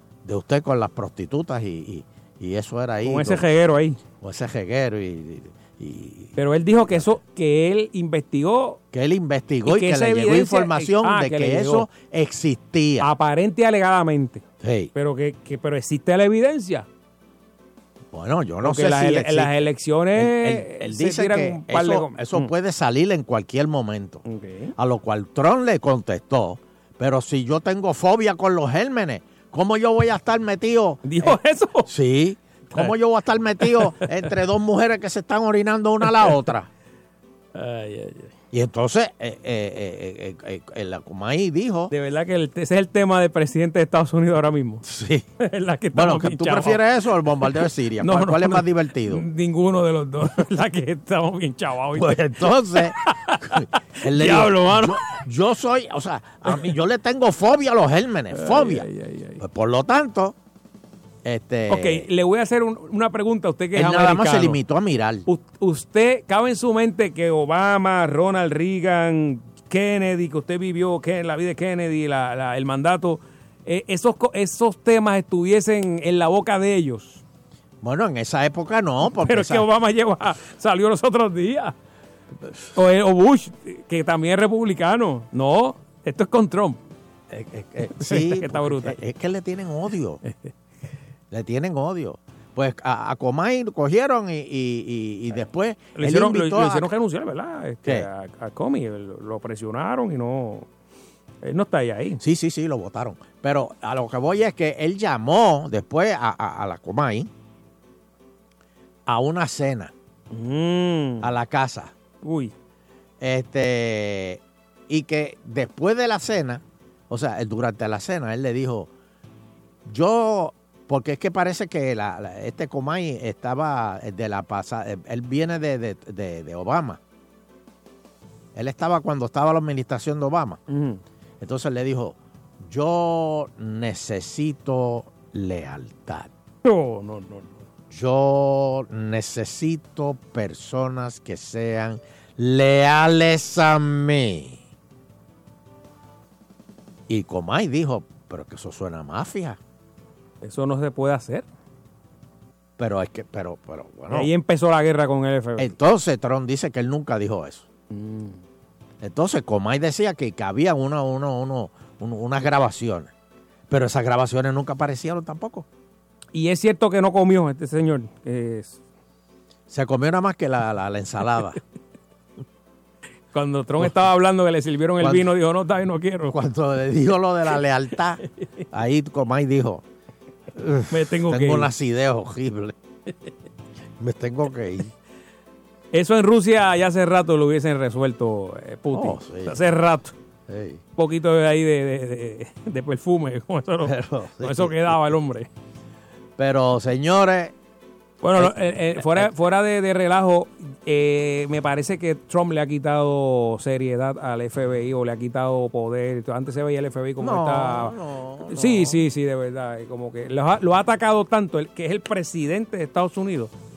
De usted con las prostitutas y, y- y eso era ahí. Con ese reguero ahí. Con ese jeguero y, Pero él dijo que eso, que él investigó. que él investigó y, que, esa le llegó información ah, de que que, eso existía. Aparente y alegadamente. Sí. Pero que, que- pero existe la evidencia. Bueno, yo no Porque sé las si ele- existe. las elecciones Él, él- él se dice que un par de eso, gom- eso Mm. puede salir en cualquier momento. A lo cual Trump le contestó, pero si yo tengo fobia con los gérmenes, ¿cómo yo voy a estar metido? ¿Dijo eso? Sí. ¿Cómo yo voy a estar metido entre dos mujeres que se están orinando una a la otra? Ay, ay, ay. Y entonces, eh, eh, eh, eh, eh, la Comay dijo... De verdad que el- ese es el tema del presidente de Estados Unidos ahora mismo. Sí. la que Bueno, ¿tú prefieres eso o el bombardeo de Siria? No, ¿Cuál, no, cuál es no. más divertido? Ninguno de los dos. La que estamos bien chavados. Pues entonces, él le dijo, Diablo, mano. Yo, yo soy, o sea, a mí yo le tengo fobia a los gérmenes, fobia. Pues, por lo tanto, este, Ok, le voy a hacer un- una pregunta a usted que él es nada más se limitó a mirar. U- usted, cabe en su mente que Obama, Ronald Reagan, Kennedy, que usted vivió que la vida de Kennedy, la- la- el mandato, eh, esos, esos temas estuviesen en la boca de ellos. Bueno, en esa época no, porque Pero es esa- que Obama llegó a- salió los otros días. O, eh, o Bush, que también es republicano. No, esto es con Trump. eh, sí, que está porque brutal. Es que le tienen odio. le tienen odio. Pues a, a Comay cogieron y, y- y- y después Le hicieron, lo- invitó lo a- renunciar, ¿verdad? Este, a, a Comey, lo, lo presionaron y no. Él no está ahí. ahí. Sí, sí, sí, lo votaron. Pero a lo que voy es que él llamó después a, a- a la Comay a una cena a la casa. Uy. Este, y que después de la cena, o sea, durante la cena, él le dijo, yo, porque es que parece que la- la- este Comay estaba de la pasada, él viene de, de- de- de Obama. Él estaba cuando estaba la administración de Obama. Entonces le dijo, yo necesito lealtad. No, no, no. no. Yo necesito personas que sean leales a mí. Y Comay dijo, pero que eso suena a mafia. Eso no se puede hacer. Pero es que, pero, pero bueno. Ahí empezó la guerra con el FBI. Entonces Trump dice que él nunca dijo eso. Mm. Entonces Comay decía que, que había uno, uno, unas grabaciones. Pero esas grabaciones nunca aparecieron tampoco. Y es cierto que no comió este señor. es- Se comió nada más que la, la- la ensalada. cuando Trump estaba hablando que le sirvieron el Cuando- vino, dijo, no, está no quiero. Cuando le dijo lo de la lealtad, ahí Comay dijo, "Uf, Me tengo que ir". una acidez horrible. Me tengo que ir. Eso en Rusia ya hace rato lo hubiesen resuelto eh, Putin. Oh, sí. Hace rato. Sí. Un poquito de ahí de, de- de- de perfume. Con eso, no- Pero, con sí. eso quedaba el hombre. Pero señores, Bueno, lo- eh, eh, fuera, fuera de, de relajo, eh, me parece que Trump le ha quitado seriedad al FBI o le ha quitado poder. Antes se veía el FBI como No, está. no, sí, sí, sí, de verdad. eh, Como que lo ha, lo ha atacado tanto, el que es el presidente de Estados Unidos,